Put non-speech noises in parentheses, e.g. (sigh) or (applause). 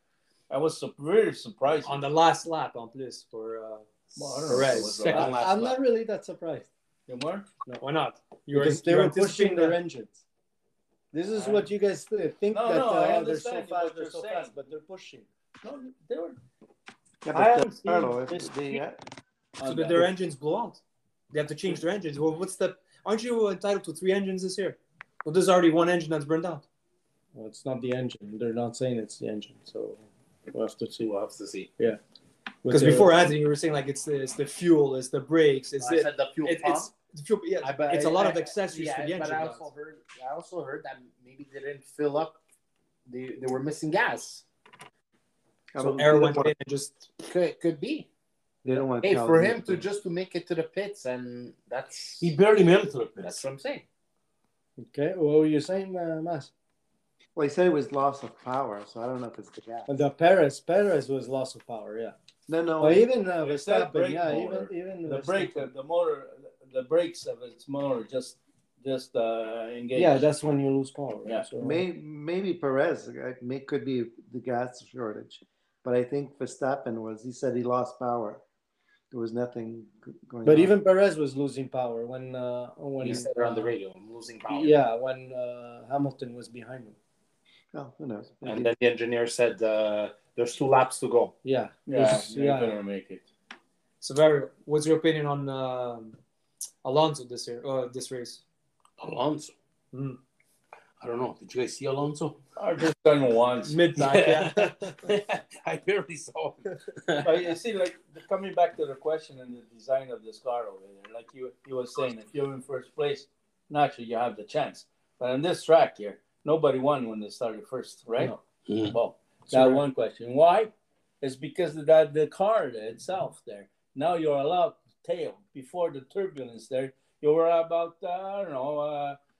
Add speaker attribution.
Speaker 1: I was su- very surprised.
Speaker 2: on the last lap on plus for uh,
Speaker 1: Well, I don't know if it
Speaker 2: Perez.
Speaker 1: was the
Speaker 2: Second
Speaker 3: last-
Speaker 2: lap.
Speaker 4: I, am not really that surprised
Speaker 1: You were?
Speaker 2: No, why not? You
Speaker 4: because they
Speaker 2: you
Speaker 4: were pushing
Speaker 2: anticipating
Speaker 4: their
Speaker 2: that-
Speaker 4: engines. This is
Speaker 1: I-
Speaker 4: what you guys th- think
Speaker 1: No,
Speaker 4: that uh,
Speaker 1: no, I
Speaker 4: oh, they're so
Speaker 1: understand
Speaker 4: fast,
Speaker 1: what
Speaker 4: they're
Speaker 1: you're
Speaker 4: so
Speaker 1: saying.
Speaker 4: fast, but they're pushing.
Speaker 1: No, they were.
Speaker 5: Yeah,
Speaker 2: I
Speaker 5: but
Speaker 2: haven't
Speaker 5: the-
Speaker 2: seen
Speaker 5: Carlo, if
Speaker 2: this
Speaker 5: they,
Speaker 2: so
Speaker 5: uh,
Speaker 1: on
Speaker 2: that
Speaker 1: that.
Speaker 2: their engines blow out. They have to change their engines. Well, what's the? Aren't you entitled to three engines this year? Well, there's already one engine that's burned out.
Speaker 4: Well, it's not the engine. They're not saying it's the engine, so we'll have to see.
Speaker 6: We'll have to see.
Speaker 4: what
Speaker 2: Because
Speaker 4: they're-
Speaker 2: before Anthony, you were saying like it's the, it's the fuel, it's the brakes, it's
Speaker 6: I
Speaker 2: it,
Speaker 6: said the fuel
Speaker 2: it-
Speaker 6: pump.
Speaker 2: it's the fuel, yeah,
Speaker 6: I- but
Speaker 2: it's
Speaker 6: I-
Speaker 2: a lot
Speaker 6: I-
Speaker 2: of accessories
Speaker 6: yeah,
Speaker 2: for the engine.
Speaker 6: But I
Speaker 2: guys.
Speaker 6: also heard, I also heard that maybe they didn't fill up. They, they were missing gas.
Speaker 5: I
Speaker 2: so
Speaker 5: don't-
Speaker 2: air
Speaker 5: they
Speaker 2: went
Speaker 5: don't
Speaker 2: in
Speaker 5: want-
Speaker 2: and just
Speaker 6: Could could be.
Speaker 5: they don't want
Speaker 6: Hey,
Speaker 5: Calvin
Speaker 6: for him to just to make it to the pits, and that's
Speaker 3: he barely made it to the
Speaker 6: that's
Speaker 3: pits.
Speaker 6: what I'm saying.
Speaker 4: Okay, what were you saying, uh, Mas?
Speaker 5: Well, he said it was loss of power, so I don't know if it's the gas.
Speaker 4: The Perez, Perez was loss of power, yeah.
Speaker 5: No, no.
Speaker 4: But even uh,
Speaker 1: It's that
Speaker 4: Verstappen,
Speaker 1: brake
Speaker 4: yeah, even
Speaker 1: motor.
Speaker 4: even
Speaker 1: the
Speaker 4: Verstappen.
Speaker 1: brake, uh, the motor, the brakes of its motor just just uh, engaged.
Speaker 4: Yeah, that's when you lose power.
Speaker 1: Yeah.
Speaker 4: Right? So,
Speaker 5: May, maybe Perez uh, may, could be the gas shortage, but I think Verstappen was. He said he lost power. There was nothing g- going.
Speaker 4: but
Speaker 5: on.
Speaker 4: even Perez was losing power when uh, when
Speaker 6: He said it on the radio, I'm losing power.
Speaker 4: Yeah, when uh, Hamilton was behind him.
Speaker 5: oh, who knows?
Speaker 6: And
Speaker 5: Maybe.
Speaker 6: then the engineer said, uh, "There's two laps to go."
Speaker 4: Yeah,
Speaker 1: yeah,
Speaker 4: there's-
Speaker 1: you're
Speaker 4: yeah.
Speaker 1: gonna make it.
Speaker 2: so very. What's your opinion on um, Alonso this year? Uh, this race?
Speaker 3: Alonso.
Speaker 4: Hmm.
Speaker 2: Mm.
Speaker 3: I don't know. Did you guys see Alonso?
Speaker 1: I just done once.
Speaker 2: Mid pack, yeah.
Speaker 3: (laughs) I barely saw him. (laughs)
Speaker 1: But you see, like coming back to the question and the design of this car over there, like you you were saying, if you're in first place, naturally you have the chance. But on this track here, nobody won when they started first, right?
Speaker 4: No.
Speaker 3: Mm.
Speaker 1: Well, that
Speaker 4: Sure.
Speaker 1: one question. Why? It's because of that the car itself there. Now you're allowed to tail before the turbulence there. You were about uh, I don't know uh,